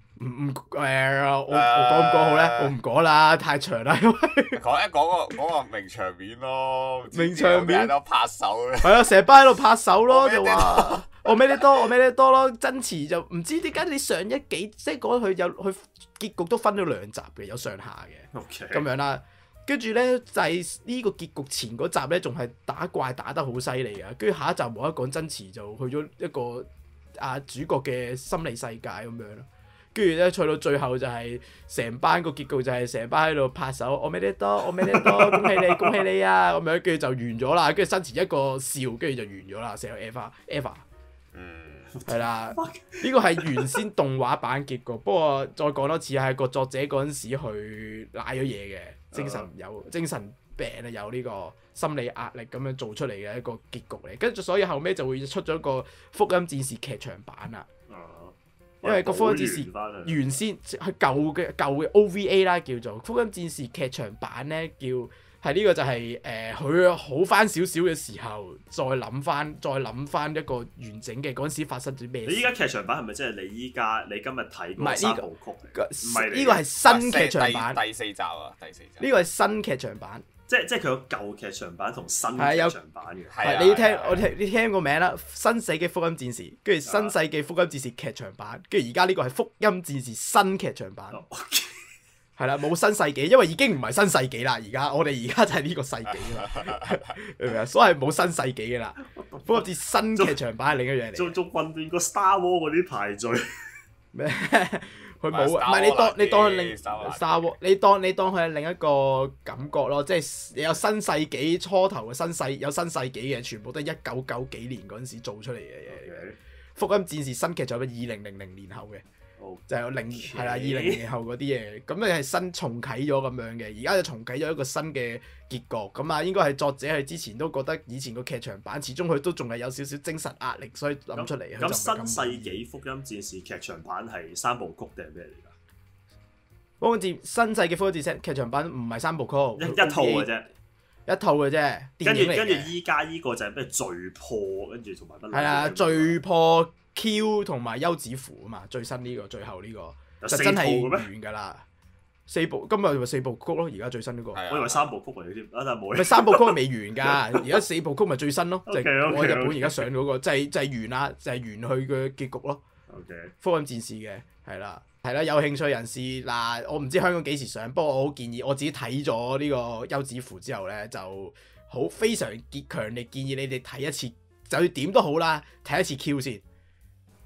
唔唔誒，我我講唔講好咧？我唔講啦，太長啦， 因為講一講個講個名場面咯，名場面都拍手咧。係啊，成班喺度拍手咯，我咩就都話我咩得多，我咩得多咯。真詞就唔知點解你上一幾即係講佢有佢結局都分咗兩集嘅，有上下嘅。 OK，咁啊樣啦。跟住咧就係、呢個結局前嗰集咧，仲係打怪打得好犀利啊！跟住下一集冇得講真詞，就去咗一個啊主角嘅心理世界咁樣啦。跟住咧，去到最後就係、成班個結局就係成班喺度拍手，我咩得多，我咩得多，恭喜你，恭喜你啊！咁樣跟住就完咗啦。跟住新詞一個笑，跟住就完咗啦。成個 Eva Eva 嗯，係啦， Fuck 呢個係原先動畫版結局。不過再講多次，啊係個作者嗰陣時去賴咗嘢嘅，精神有精神病啊，有呢個心理壓力咁樣做出嚟嘅一個結局嚟。跟住所以後尾就會出咗個《福音戰士》劇場版啦。啊因為個福音戰補完返啦士原先係舊嘅舊嘅 OVA 啦，叫做《福音戰士》劇場版咧，叫係呢個就係誒佢好翻少少嘅時候，再諗翻再諗翻一個完整嘅嗰陣時發生咗咩你事依。家劇場版係咪即係你依家你今日睇唔係嗰呢個個三部曲嚟個㗎？唔係嚟呢嘅個係新劇場版，第第四集啊，第四集。呢個係新劇場版。即係即係佢有舊劇場版同新係啊有劇場版嘅。係啊你係聽啊我聽你聽個名啦，《新世紀福音戰士》，跟住《新哦世紀福音戰士》劇場版，跟住而家呢個係《福音戰士》新劇場版。哦係啦，冇新世紀，因為已經唔係新世紀啦。而家我 哋而家就係呢個世紀 啦，明唔明啊？所以冇新世紀嘅啦，不過似新劇場版係另一樣仲嚟。仲混亂過 Star War 嗰啲排序，咩？ 佢冇啊，唔 Star 係你 War 當你當佢難啲另 Star War Star War，你當你當佢係另一個感覺咯，即係你有新世紀初頭嘅新世有新世紀嘅，全部都係一九九幾年嗰陣時做出嚟嘅嘢嚟嘅。福音戰士新劇場版二零零零年後嘅，好就係零係啦，二零年後嗰啲嘢，咁你係新重啟咗咁樣嘅，而家就重啟咗一個新嘅結局，咁啊應該係作者佢之前都覺得以前個劇場版始終佢都仲係有少少精神壓力，所以諗出嚟佢就唔咁係新世紀福音戰士劇場版係三部曲定係咩嚟㗎？福音戰新世紀福音戰士劇場版唔係三部曲，一一套啫，嘅啫，一套嘅啫，電跟住影嚟跟住嘅，依家依個就係咩罪破，跟住同埋乜係啦，最破 Q 同埋休止符啊嘛，最新呢、個最後呢、個就有四真套係嘅咩？完㗎啦，四部今日咪四部曲咯，而家最新呢、個。係啊我以為三部曲嚟嘅添，啊但係冇咪 三部曲係未完㗎，而家四部曲咪最新咯，就係 OK，OK，OK 我喺日本而家上嗰個，就係就係完啦，就係完佢嘅結局咯， O K， 《福音戰士》嘅係啦，係啦，有興趣人士嗱，我唔知香港幾時上，不過我好建議我自己睇咗呢個休止符之後咧，就好非常結強烈建議你哋睇一次，就點都好啦，睇一次 Q 先，